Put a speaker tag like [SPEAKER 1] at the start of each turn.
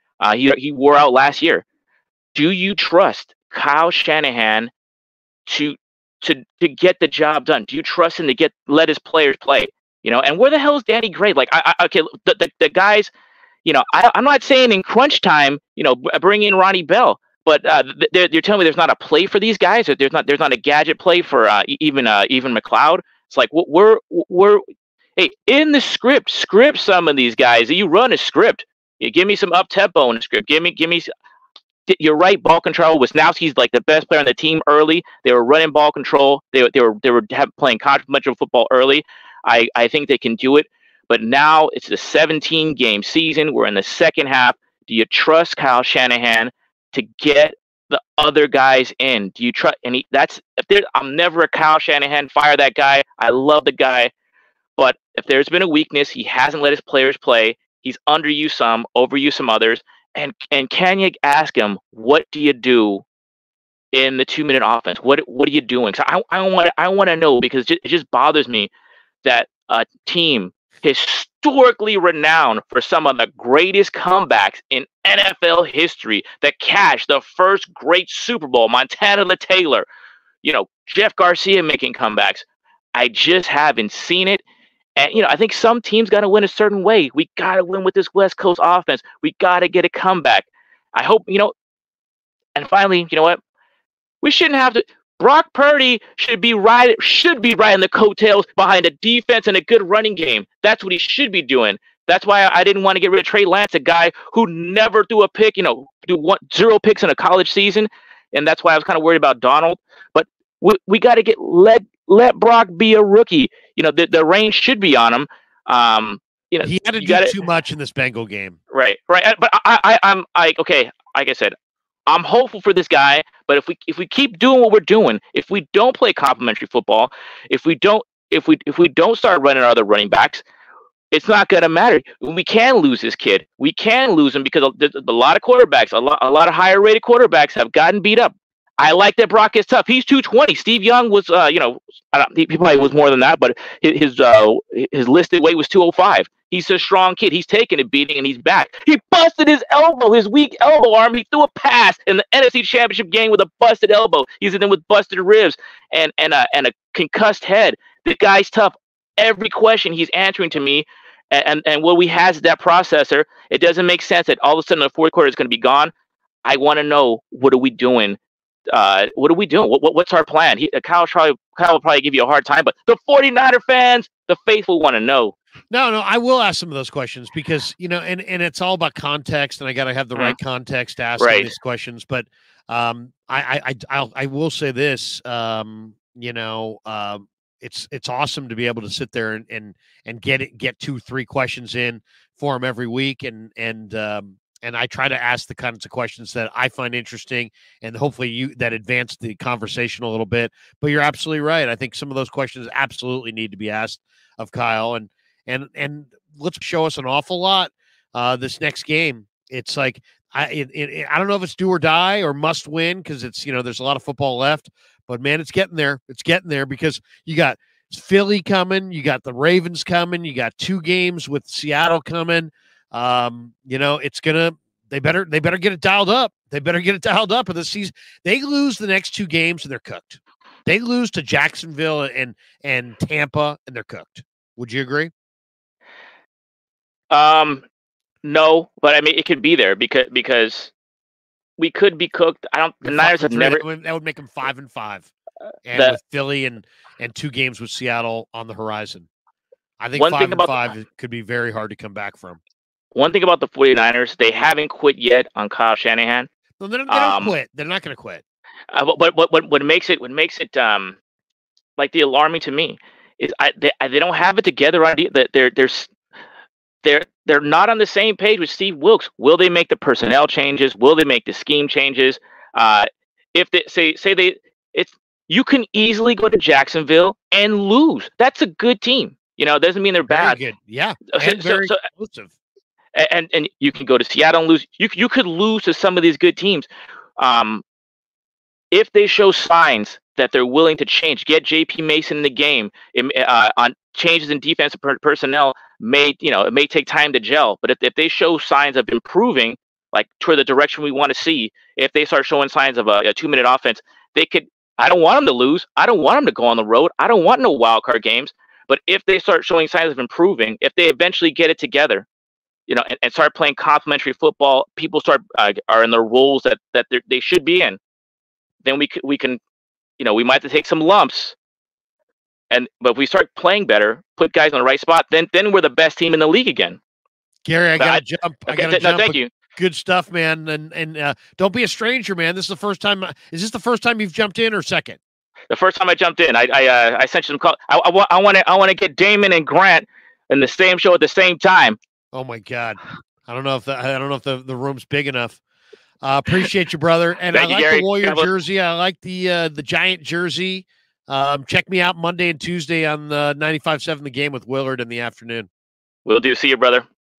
[SPEAKER 1] Uh, he he wore out last year. Do you trust Kyle Shanahan to to to get the job done? Do you trust him to get let his players play? You know, and where the hell is Danny Gray? Like, I, I okay, the, the, the guys, you know, I, I'm not saying in crunch time, you know, bring in Ronnie Bell, but uh, they're, they're telling me there's not a play for these guys. Or there's not there's not a gadget play for uh, even uh, even McCloud. It's like we're we're hey in the script, script some of these guys. You run a script. You give me some up tempo in the script. Give me give me. You're right. Ball control. was Wisnowski's like the best player on the team early. They were running ball control. They, they were they were playing complementary football early. I, I think they can do it. But now it's the 17 game season. We're in the second half. Do you trust Kyle Shanahan to get the other guys in? Do you trust? And he, that's if there. I'm never a Kyle Shanahan. Fire that guy. I love the guy. But if there's been a weakness, he hasn't let his players play. He's underused some, overused some others. And and can you ask him what do you do in the two minute offense? What what are you doing? So I I want I want to know because it just bothers me that a team historically renowned for some of the greatest comebacks in NFL history that cashed the first great Super Bowl, Montana the LeTaylor, you know, Jeff Garcia making comebacks. I just haven't seen it. And, you know, I think some teams got to win a certain way. We got to win with this West Coast offense. We got to get a comeback. I hope, you know, and finally, you know what? We shouldn't have to. Brock Purdy should be right should be riding the coattails behind a defense and a good running game. That's what he should be doing. That's why I didn't want to get rid of Trey Lance, a guy who never threw a pick, you know, do one, zero picks in a college season, and that's why I was kind of worried about Donald. But we, we got to get let let Brock be a rookie. You know, the, the range should be on him. Um, you know,
[SPEAKER 2] he had to do
[SPEAKER 1] gotta,
[SPEAKER 2] too much in this Bengal game.
[SPEAKER 1] Right, right. But I, I, I'm, I okay. Like I said, I'm hopeful for this guy, but if we if we keep doing what we're doing, if we don't play complementary football, if we don't if we if we don't start running our other running backs, it's not going to matter. We can lose this kid. We can lose him because there's a lot of quarterbacks, a lot a lot of higher rated quarterbacks have gotten beat up. I like that Brock is tough. He's 220. Steve Young was, uh, you know, he, probably was more than that, but his uh, his listed weight was 205. He's a strong kid. He's taking a beating and he's back. He busted his elbow, his weak elbow arm. He threw a pass in the NFC Championship game with a busted elbow. He's in with busted ribs and and a and a concussed head. The guy's tough. Every question he's answering to me, and and, and what we has is that processor. It doesn't make sense that all of a sudden the fourth quarter is going to be gone. I want to know what are we doing uh, what are we doing? What, what, what's our plan? He, uh, Kyle, probably, Kyle will probably give you a hard time, but the 49er fans, the faithful want to know.
[SPEAKER 2] No, no, I will ask some of those questions because you know, and and it's all about context, and I got to have the mm-hmm. right context to ask right. these questions. But um, I, I, I, I will say this, um, you know, uh, it's it's awesome to be able to sit there and and and get it, get two, three questions in for him every week, and and um, and I try to ask the kinds of questions that I find interesting and hopefully you that advance the conversation a little bit. But you're absolutely right. I think some of those questions absolutely need to be asked of Kyle and and and let's show us an awful lot uh this next game. It's like I it, it, I don't know if it's do or die or must win because it's you know there's a lot of football left, but man, it's getting there. It's getting there because you got Philly coming, you got the Ravens coming, you got two games with Seattle coming. Um, you know, it's gonna they better they better get it dialed up. They better get it dialed up. And the season they lose the next two games and they're cooked. They lose to Jacksonville and and Tampa and they're cooked. Would you agree?
[SPEAKER 1] Um, no, but I mean it could be there because because we could be cooked. I don't. The Niners have never.
[SPEAKER 2] That would, that would, make them five and five, uh, and the, with Philly and and two games with Seattle on the horizon. I think five and five the, could be very hard to come back from
[SPEAKER 1] one thing about the 49ers, they haven't quit yet on Kyle Shanahan.
[SPEAKER 2] No, they don't, they don't um, quit. They're not going to quit.
[SPEAKER 1] Uh, but what, what what makes it what makes it um like the alarming to me is I they, they don't have it together on that they're they're they're they're not on the same page with Steve Wilks. Will they make the personnel changes? Will they make the scheme changes? Uh, if they say say they it's you can easily go to Jacksonville and lose. That's a good team. You know, it doesn't mean they're bad. very.
[SPEAKER 2] Good. Yeah.
[SPEAKER 1] And so, very so, explosive and and you can go to Seattle and lose. You you could lose to some of these good teams. Um, if they show signs that they're willing to change, get J.P. Mason in the game uh, on changes in defensive per- personnel. May you know it may take time to gel, but if if they show signs of improving, like toward the direction we want to see, if they start showing signs of a, a two minute offense, they could. I don't want them to lose. I don't want them to go on the road. I don't want no wild card games. But if they start showing signs of improving, if they eventually get it together, you know, and, and start playing complementary football, people start uh, are in the roles that that they should be in. Then we can we can, you know, we might have to take some lumps. And but if we start playing better, put guys in the right spot, then then we're the best team in the league again.
[SPEAKER 2] Gary, I got to jump. I got to
[SPEAKER 1] th-
[SPEAKER 2] jump.
[SPEAKER 1] No, thank you.
[SPEAKER 2] Good stuff, man. And and uh, don't be a stranger, man. This is the first time. Is this the first time you've jumped in or second?
[SPEAKER 1] The first time I jumped in, I I, uh, I sent you some call. I, I, I want to I want to get Damon and Grant in the same show at the same time.
[SPEAKER 2] Oh my God. I don't know if the, I don't know if the, the room's big enough. Uh, appreciate you, brother. And
[SPEAKER 1] I
[SPEAKER 2] like
[SPEAKER 1] you,
[SPEAKER 2] the Warrior jersey. I like the uh, the giant jersey. Um, check me out Monday and Tuesday on the 95.7 The Game with Willard in the afternoon.
[SPEAKER 1] Will do. See you, brother.